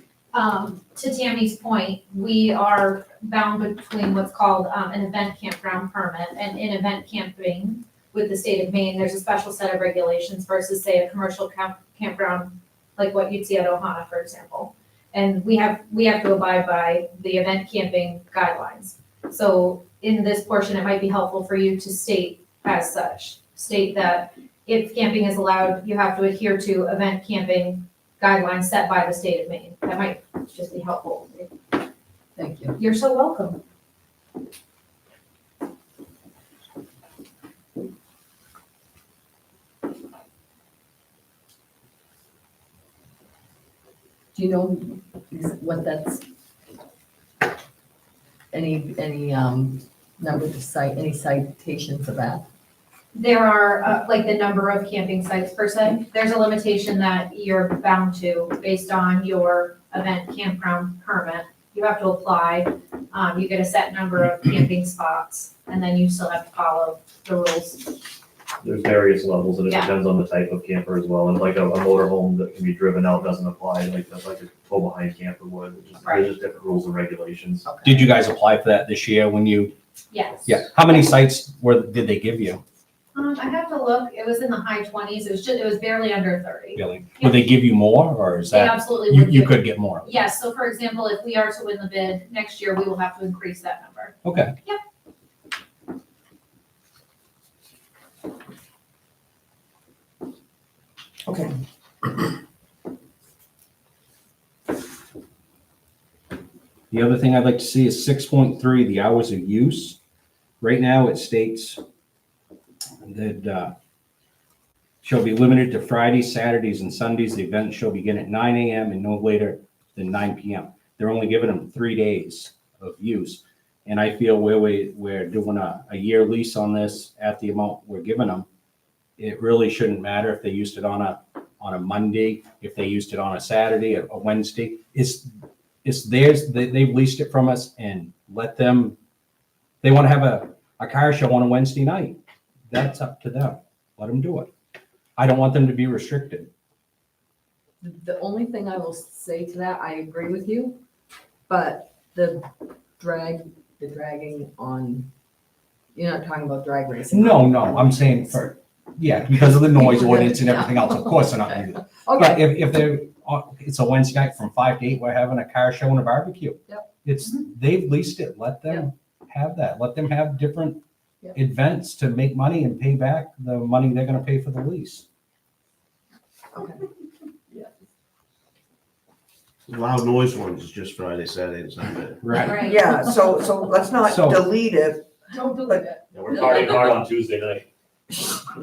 Um, to Tammy's point, we are bound between what's called, um, an event campground permit and in event camping with the state of Maine, there's a special set of regulations versus say a commercial camp, campground, like what you'd see at Ohana, for example. And we have, we have to abide by the event camping guidelines. So in this portion, it might be helpful for you to state as such, state that if camping is allowed, you have to adhere to event camping guidelines set by the state of Maine. That might just be helpful. Thank you. You're so welcome. Do you know what that's? Any, any, um, number of cite, any citation for that? There are, uh, like, the number of camping sites per se. There's a limitation that you're bound to based on your event campground permit. You have to apply, um, you get a set number of camping spots, and then you still have to follow the rules. There's various levels, and it Yeah. depends on the type of camper as well, and like a, a motorhome that can be driven out doesn't apply, like, that's like a tow behind camper would, which is, Right. there's just different rules and regulations. Okay. Did you guys apply for that this year when you, Yes. yeah, how many sites were, did they give you? Um, I have to look, it was in the high twenties, it was just, it was barely under thirty. Billy? Would they give you more or is They that, absolutely you, would. you do. could get more? Yes, so for example, if we are to win the bid next year, we will have to increase that number. Okay. Yep. Okay. The other thing I'd like to see is six point three, the hours of use. Right now, it states that uh, shall be limited to Fridays, Saturdays, and Sundays. The event shall begin at nine AM and no later than nine PM. They're only giving them three days of use. And I feel where we, we're doing a, a year lease on this at the amount we're giving them, it really shouldn't matter if they used it on a, on a Monday, if they used it on a Saturday, a a Wednesday. It's it's theirs. They, they've leased it from us and let them, they want to have a, a car show on a Wednesday night. That's up to them. Let them do it. I don't want them to be restricted. The- The only thing I will say to that, I agree with you, but the drag, the dragging on, you're not talking about drag racing. No, no, I'm saying for, yeah, because of the noise ordinance and everything else. Of course, they're not going to do that. But Okay, if, if they're, on- it's a Wednesday night from five to eight, we're having a car show and a barbecue. Yep. Mm-hmm. It's, they've leased it. Let them have that. Let them have different Yep. events to make money and pay back the money they're going to pay for the lease. okay. Loud noise ones is just Friday, Saturday, and Sunday. Right. Yeah, so, so let's not So- delete it. Don't do that. Yeah, we're partying hard on Tuesday night.